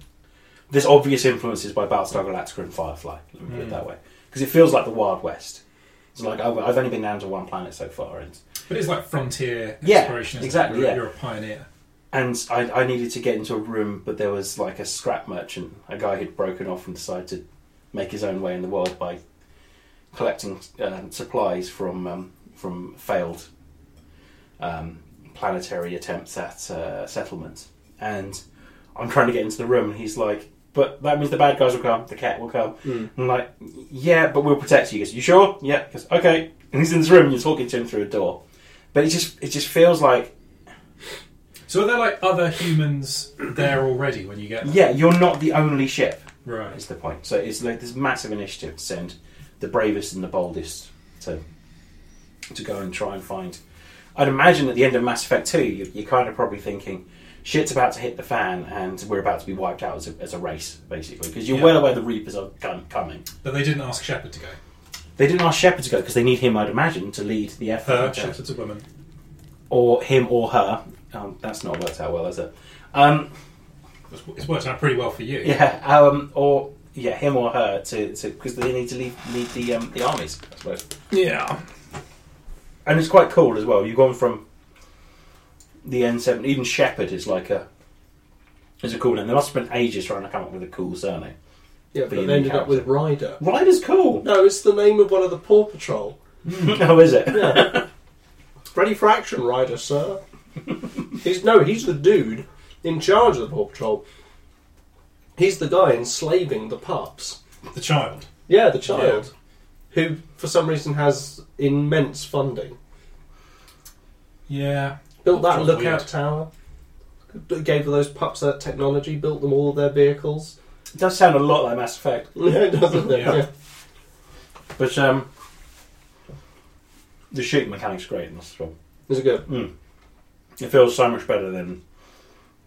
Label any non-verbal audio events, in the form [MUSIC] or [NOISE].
there's obvious influences by Battlestar Galactica and Firefly. Let me put it Mm. that way, because it feels like the Wild West. It's like I've, I've only been down to one planet so far, and But it's like frontier Yeah, exploration. isn't it? exactly, You're, yeah. you're a pioneer. and I, I needed to get into a room, but there was like a scrap merchant, a guy who'd broken off and decided to make his own way in the world by collecting um, supplies from um, from failed um, planetary attempts at uh, settlement. And I'm trying to get into the room, and he's like, "But that means the bad guys will come. The cat will come." [LAUGHS] Mm. I'm like, "Yeah, but we'll protect you." He goes, "You sure?" Yeah. He goes, "Okay." And he's in this room, and you're talking to him through a door, but it just it just feels like So are there like other humans there already when you get there? Yeah, you're not the only ship. Right. Is the point? So it's like this massive initiative to send the bravest and the boldest to to go and try and find. I'd imagine at the end of Mass Effect Two, you, you're kind of probably thinking, "Shit's about to hit the fan, and we're about to be wiped out as a, as a race, basically." Because you're Yeah. well aware the Reapers are com- coming. But they didn't ask Shepard to go. They didn't ask Shepard to go because they need him, I'd imagine, to lead the Her, effort, Uh, Shepard's a woman. or him or her. Um, that's not worked out well, has it? Um, It's, it's worked out pretty well for you. Yeah, um, or yeah, him or her to because they need to lead, lead the um, the armies, I suppose. Yeah. And it's quite cool as well. You've gone from the N seven, even Shepherd is like a is a cool name. They must have spent ages trying to come up with a cool surname. Yeah, but Being they ended the up with Ryder. Ryder's [LAUGHS] cool. No, it's the name of one of the Paw Patrol. oh, is [LAUGHS] it? Yeah. [LAUGHS] Ready for action, Ryder, sir. [LAUGHS] he's no, he's the dude in charge of the Paw Patrol. He's the guy enslaving the pups. The child. Yeah, the child. Who, for some reason, has immense funding. Yeah. Built that Sounds lookout weird. tower. Gave those pups that technology. Built them all their vehicles. [LAUGHS] It does sound a lot like Mass Effect, Yeah, doesn't it? Yeah. Yeah. but um, the shooting mechanic's great in this film. Is it good? Mm. It feels so much better than.